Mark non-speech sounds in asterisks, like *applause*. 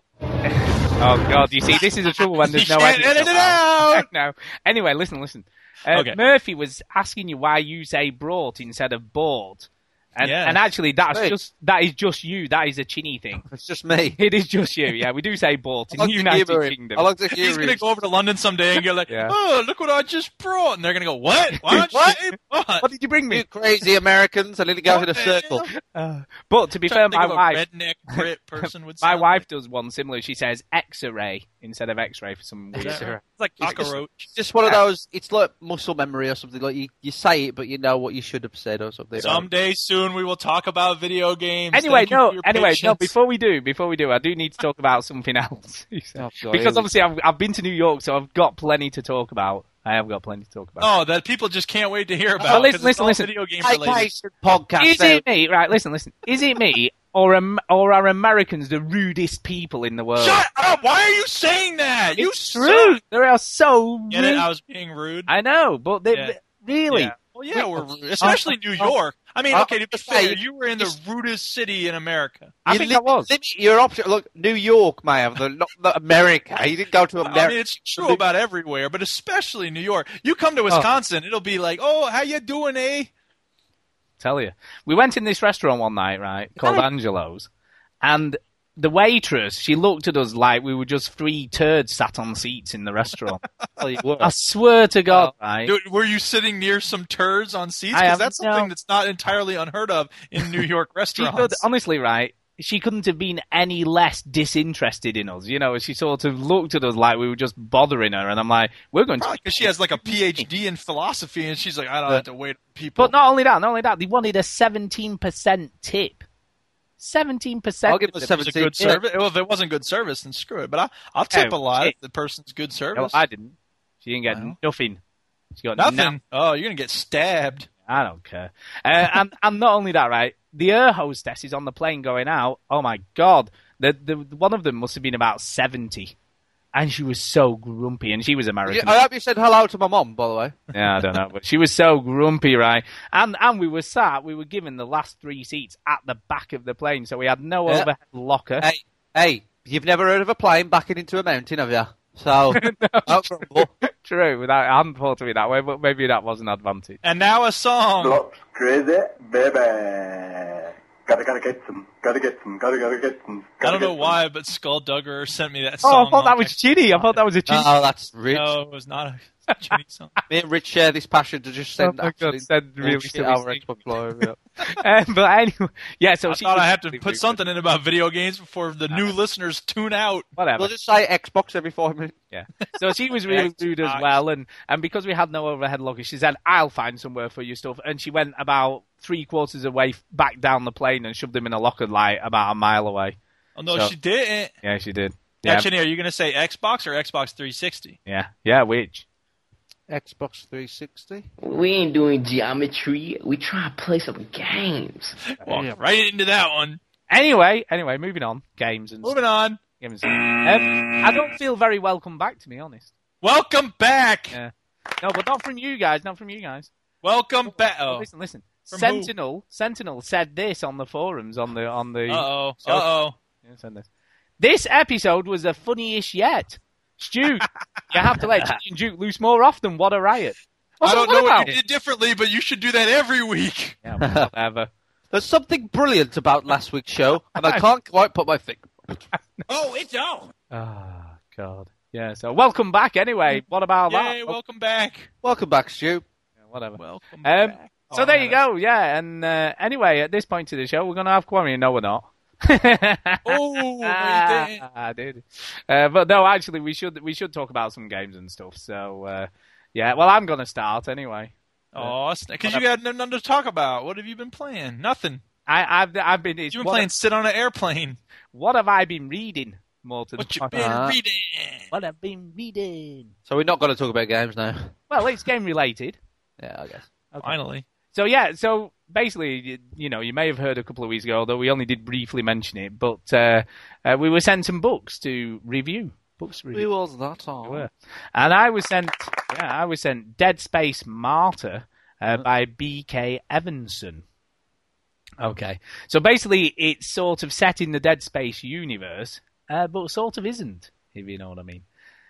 oh God! You see, this is a trouble when there's no *laughs* edit edit it out! *laughs* no. Anyway, listen, listen. Uh, Okay. Murphy was asking you why you say brought instead of bought, and Yes. and actually that's Hey. just that is just you. That is a chinny thing. *laughs* It's just me. *laughs* It is just you. Yeah, we do say bought in I like the United. Kingdom. I like to He's gonna go over to London someday and go like, Yeah. "Oh, look what I just brought," and they're gonna go, "What? Why don't you What? what?" What did you bring me? You crazy Americans! I need to go in a circle. *laughs* Uh, but to be fair, to my wife, redneck Brit person would. my wife like. does one similar. She says X-ray instead of X-ray for some reason. Right? It's like It's- it's- cockroach. It's just one of those. It's like muscle memory or something. Like you, you say it, but you know what you should have said or something. Someday soon we will talk about video games. Anyway, no. for your Anyway, no. Before we do, before we do, I do need to talk about something *laughs* else. *laughs* Oh, because obviously I've, I've been to New York, so I've got plenty to talk about. I have got plenty to talk about. Oh, that people just can't wait to hear about. Well, 'cause listen, it's all listen, Video game Hey, related. Podcast. is out. it me? Right, listen, listen. Is it me or am, or are Americans the rudest people in the world? Shut up! Why are you saying that? you It's suck. true. They are so Get it? I was being rude. I know, but they, Yeah. they- really. Yeah. Well, yeah, we're especially New York. I mean, Uh, okay, to be fair, you were in the rudest city in America. I You think li- I was. Limit your option. Look, New York may have the not, not America. You didn't go to I America. mean, it's true about everywhere, but especially New York. You come to Wisconsin, it'll be like, "Oh, how you doing, eh?" tell you. We went in this restaurant one night, right, called Angelo's, and the waitress, she looked at us like we were just three turds sat on seats in the restaurant. *laughs* Tell you what. I swear to God, right? Dude, were you sitting near some turds on seats? Because have that's no- something that's not entirely unheard of in New *laughs* York She restaurants. could, honestly, right? She couldn't have been any less disinterested in us. You know, she sort of looked at us like we were just bothering her, and I'm like, we're going to. Probably because she has like a PhD in philosophy, and she's like, I don't have to wait on people. But not only that, not only that, they wanted a 17% tip. 17%. I'll give them a If it was a 17. good service. Well, if it wasn't good service, then screw it. But I, I'll tip Oh, a lot shit. if the person's good No, service. I didn't. She didn't get Well. nothing. She got Nothing. na- oh, you're gonna get stabbed. I don't care. Uh, and, and not only that, right? The air hostess is on the plane going out. Oh my god. The, the, one of them must have been about 70. And she was so grumpy, and she was American. I hope you said hello to my mom, by the way. *laughs* Yeah, I don't know, but she was so grumpy, right? And and we were sat, we were given the last three seats at the back of the plane, so we had no Yeah. overhead locker. Hey, hey, you've never heard of a plane backing into a mountain, have you? So, *laughs* don't grumble. *laughs* True, without, I hadn't thought of it that way, but maybe that was an advantage. And now a song. Blocks crazy, baby. Gotta gotta get some. Gotta get some. Gotta gotta get some. I Gotta don't know get why, but Skulldugger sent me that song. Oh. I thought that was text. Ginny. I thought that was a Ginny. Oh, that's rich. No, it was not a Ginny song. *laughs* Me and Rich share this passion to just send Oh my God, send really bullshit silly over. Xbox Live. Yeah. *laughs* Um, but anyway, yeah. So I she thought I had to put rude. something in about video games before the new listeners tune out. Whatever. We'll just say Xbox every five minutes. Yeah. So she was *laughs* really rude as well, and and because we had no overhead luggage, she said, "I'll find somewhere for your stuff." And she went about three quarters away back down the plane and shoved them in a locker like about a mile away. Oh no, So- she didn't. Yeah, she did. Now, Yeah, Chinny, are you going to say Xbox or Xbox 360? yeah, yeah. Which? Xbox 360. We ain't doing geometry. We try to play some games. *laughs* Walk Yeah. right into that one. Anyway, anyway, moving on. Games and Moving on. games. Um, I don't feel very welcome back, to be honest. Welcome back. Yeah. No, but not from you guys. Not from you guys. Welcome back. Oh. Listen, listen. From Sentinel, Sentinel said this on the forums on the on the. Uh oh. Uh So- oh. Yeah, send this. This episode was the funniest yet. Stu, you have to let *laughs* Chinny and Duke loose more often. What a riot! I don't what know about what you it? did differently, but you should do that every week. *laughs* Yeah, whatever. There's something brilliant about last week's show, *laughs* and I can't quite put my finger. Oh, it's on. Oh God. Yeah. So welcome back. Anyway, what about that? Yay, welcome back. Welcome back, Stu. Yeah, whatever. Welcome Um, back. so Oh, there man, you go. Yeah. And uh, anyway, at this point of the show, we're gonna have Quarry. No, we're not. Oh, no. I did. Uh, but no, actually, we should we should talk about some games and stuff. So uh, yeah. Well, I'm gonna start anyway. Oh, because you had nothing to talk about. What have you been playing? Nothing. I, I've I've been. It's, You've been what, playing sit on an airplane. what have I been reading? More to the What you point. been Uh, reading? What I've been reading. So we're not going to talk about games now. Well, it's game related. Yeah, I guess. Finally. So yeah, so basically, you, you know, you may have heard a couple of weeks ago, although we only did briefly mention it, but uh, uh, we were sent some books to review. Books to We review. was that We on. were. And I was sent, yeah, I was sent Dead Space Martyr uh, by B.K. Evenson. Okay, so basically, it's sort of set in the Dead Space universe, uh, but sort of isn't, if you know what I mean.